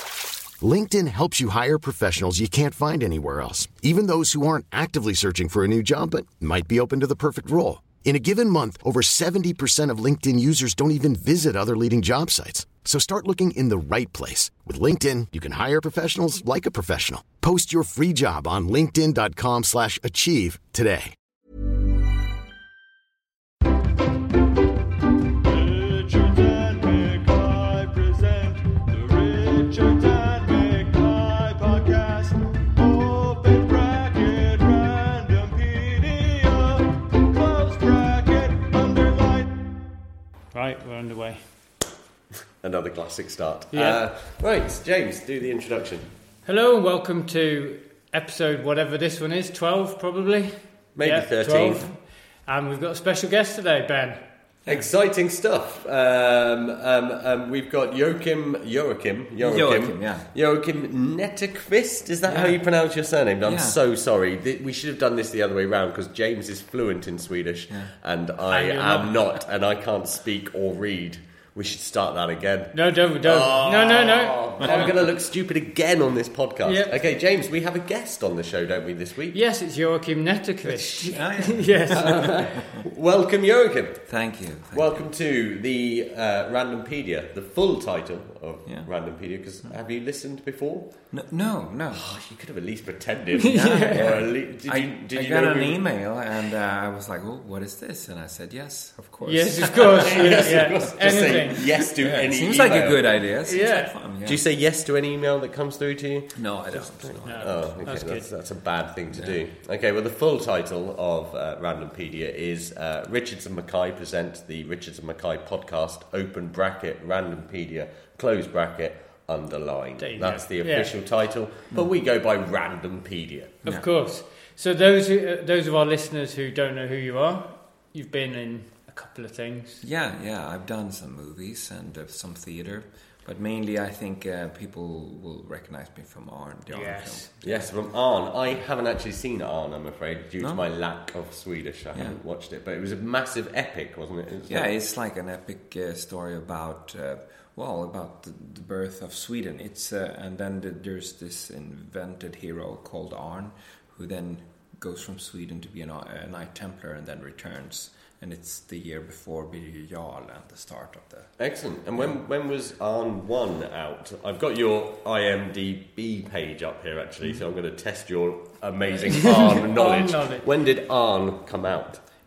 LinkedIn helps you hire professionals you can't find anywhere else, even those who aren't actively searching for a new job but might be open to the perfect role. In a given month, over 70% of LinkedIn users don't even visit other leading job sites. So start looking in the right place. With LinkedIn, you can hire professionals like a professional. Post your free job on linkedin.com slash achieve today. Richard and McFly present the Richard and McFly podcast. Open bracket, randompedia. Close bracket, underline. Right, we're underway. Another classic start. Yeah. Uh, right, James, do the introduction. Hello and welcome to episode whatever this one is, 12 probably. Maybe 13. And we've got a special guest today, Ben. Exciting stuff. Um, um, um, we've got Joachim, Joachim, Joachim, Joachim, yeah. Joachim Nettekvist. Is that how you pronounce your surname? I'm Yeah. so sorry. Th- We should have done this the other way round because James is fluent in Swedish and I And you're am not, and I can't speak or read. We should start that again. No, don't, don't. No, no, no. Now we're going to look stupid again on this podcast. Yep. Okay, James, we have a guest on the show, don't we, this week? Yes, it's Joachim Nettekvist. Oh, yeah. yes. Welcome, Joachim. Thank you. Thank Welcome to the uh, Randompedia, the full title of Yeah. Randompedia. Because have you listened before? you. No, no. no. Oh, you could have at least pretended. Yeah. Or at lea- did you, I, did I you got know an we- email and uh, I was like, oh, what is this? And I said, yes, of course. yes, of course. Yeah, Yes, yeah. of course. Just say Anything. yes to Yeah, it any. seems email. like a good idea. Seems Yeah. like fun, yeah. Do you say yes to any email that comes through to you? no, I don't. No, Oh, that's okay, that's, good. that's, a bad thing to do. Okay, well, the full title of uh, Randompedia is uh, Richardson Mackay presents the Richardson Mackay podcast, open bracket, Randompedia, close bracket, underline. There you That's go. the Yeah. official title, but we go by Randompedia. Of course. So those who, uh, those of our listeners who don't know who you are, you've been in a couple of things. Yeah, yeah. I've done some movies and uh, some theater, but mainly I think uh, people will recognize me from Arn. The Arn Yes. Yes, from Arn. I haven't actually seen Arn, I'm afraid, due to No? my lack of Swedish. I haven't watched it, but it was a massive epic, wasn't it? It was Yeah, like- it's like an epic uh, story about uh, well, about the, the birth of Sweden. It's uh, and then the, there's this invented hero called Arn, who then goes from Sweden to be an, uh, a Knight Templar and then returns. And it's the year before Birger Jarl and the start of the. Excellent. And when when was Arn One out? I've got your IMDb page up here actually, so I'm going to test your amazing Arn knowledge. knowledge. When did Arn come out?